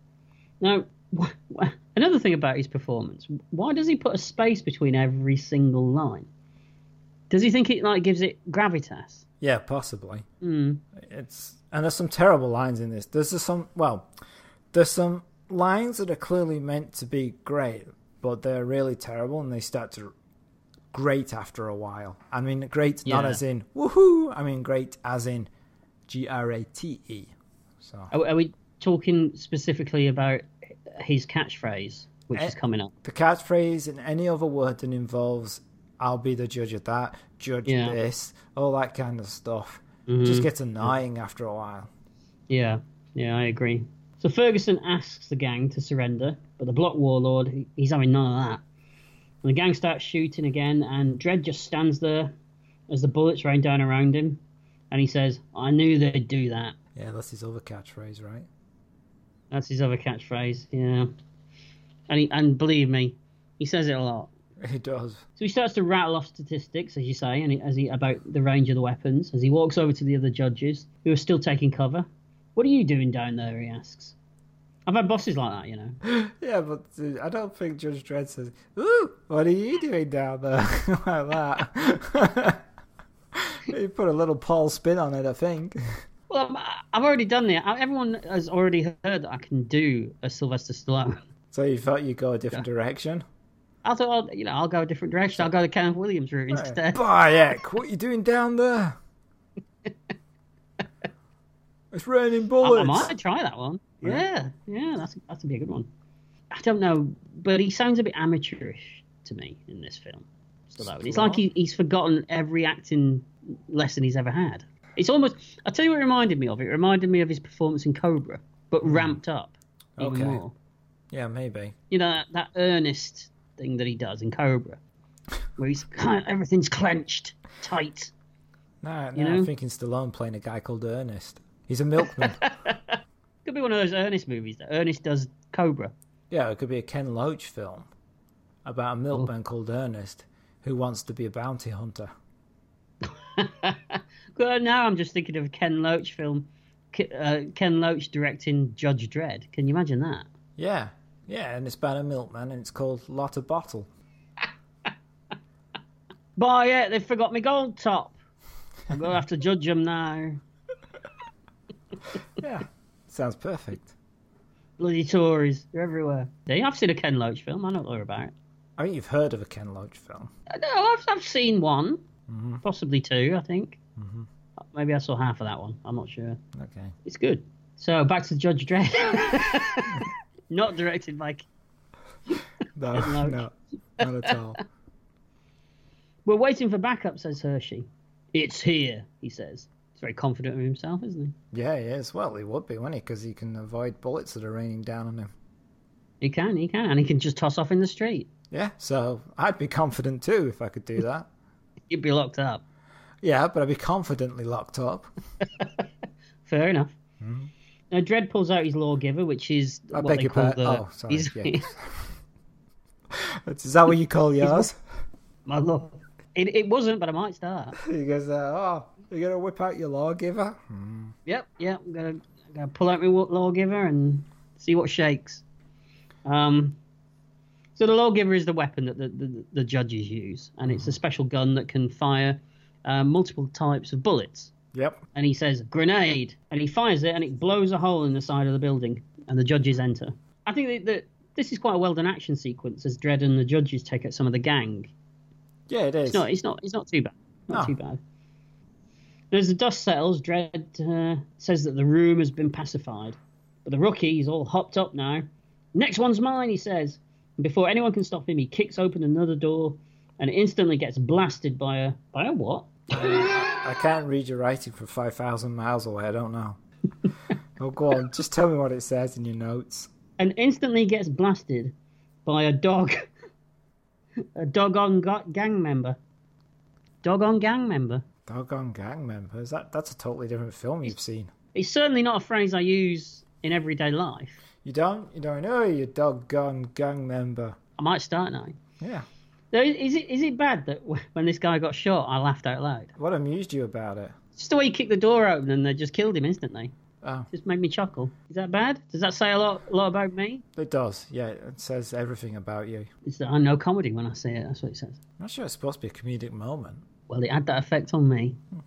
Now, wh- wh- another thing about his performance, why does he put a space between every single line? Does he think it like gives it gravitas? Yeah, possibly. Hmm. It's and there's some terrible lines in this. There's just some well, there's some lines that are clearly meant to be great, but they're really terrible and they start to great after a while. I mean, great not Yeah. as in woohoo. I mean, great as in G R A T E. So Are, are we talking specifically about his catchphrase, which is Eh. coming up? the catchphrase and any other word that involves I'll be the judge of that, judge Yeah. this, all that kind of stuff. It Just gets annoying after a while. Yeah, yeah, I agree. So Ferguson asks the gang to surrender, but the block warlord, he- he's having none of that. And the gang starts shooting again, and Dredd just stands there as the bullets rain down around him, and he says, I knew they'd do that. Yeah, that's his other catchphrase, right? That's his other catchphrase, yeah. And, he, and believe me, he says it a lot. It does. So he starts to rattle off statistics, as you say, and he, as he about the range of the weapons. As he walks over to the other judges, who are still taking cover, "What are you doing down there?" He asks. I've had bosses like that, you know. Yeah, but uh, I don't think Judge Dredd says, Ooh, what are you doing down there? like that. he put a little Paul spin on it, I think. Well, I'm, I've already done that. I- Everyone has already heard that I can do a Sylvester Stallone. So you thought you'd go a different direction? I thought, I'll, you know, I'll go a different direction. I'll go the Kenneth Williams route instead. Bayek, what are you doing down there? it's raining I, bullets. I might try that one. Yeah, yeah, that's that's be a good one. I don't know, but he sounds a bit amateurish to me in this film. Stallone. It's like he, he's forgotten every acting lesson he's ever had. It's almost. I tell you what, it reminded me of. It reminded me of his performance in Cobra, but ramped up even Okay. more. Yeah, maybe. you know that, that earnest thing that he does in Cobra, where he's kind of, everything's clenched tight. No, no, You I'm know? thinking Stallone playing a guy called Ernest. He's a milkman. Could be one of those Ernest movies that Ernest does Cobra. yeah, it could be a Ken Loach film about a Oh. milkman called Ernest who wants to be a bounty hunter. Well, now I'm just thinking of a Ken Loach film, K- uh, Ken Loach directing Judge Dredd. Can you imagine that? Yeah, yeah, and it's about a milkman and it's called Lotta Bottle. But oh, yeah, they forgot my gold top. I'm gonna have to judge them now. Yeah, sounds perfect. Bloody Tories, they're everywhere. Yeah, I've seen a Ken Loach film. I know what they're about. I think you've heard of a Ken Loach film. Uh, No, I've, I've seen one, possibly two. I think. Maybe I saw half of that one. I'm not sure. Okay. It's good. So back to Judge Dredd. Not directed by. No, Loach. no, not at all. We're waiting for backup, says Hershey. It's here, he says. He's very confident of himself, isn't Yeah, he is. Well, he would be, wouldn't he? Because he can avoid bullets that are raining down on him. he? He can, he can, and he can just toss off in the street. Yeah, so I'd be confident too if I could do that. He'd be locked up. Yeah, but I'd be confidently locked up. Fair enough. Now Dredd pulls out his lawgiver, which is I what beg they your call par- the. oh, sorry, he's- yeah. Is that what you call yours? my law, It, it wasn't, but I might start. He goes, uh, "Oh, you're gonna whip out your lawgiver." Yep, yep. I'm gonna, I'm gonna pull out my wa- lawgiver and see what shakes. Um, so the lawgiver is the weapon that the, the, the judges use, and it's a special gun that can fire uh, multiple types of bullets. Yep. And he says grenade, and he fires it, and it blows a hole in the side of the building, and the judges enter. I think that, that this is quite a well done action sequence as Dredd and the judges take out some of the gang. Yeah, it is. No, it's not. It's not too bad. Not No. too bad. As the dust settles, Dredd uh, says that the room has been pacified, but the rookie's all hopped up now. Next one's mine, he says. And before anyone can stop him, he kicks open another door, and instantly gets blasted by a by a what? I can't read your writing from five thousand miles away. I don't know. oh, go on. Just tell me what it says in your notes. And instantly gets blasted by a dog, a doggone go- gang member. Doggone gang member. Doggone gang members. That that's a totally different film you've seen. It's certainly not a phrase I use in everyday life. You don't. You don't. Oh, you doggone gang member. I might start now. Yeah. Now, Is it is it bad that w- when this guy got shot, I laughed out loud? What amused you about it? It's Just the way he kicked the door open and they just killed him instantly. Oh, Just made me chuckle. Is that bad? Does that say a lot lot about me? it does. Yeah, it says everything about you. It's that I know comedy when I see it. That's what it says. I'm not sure it's supposed to be a comedic moment. Well, it had that effect on me,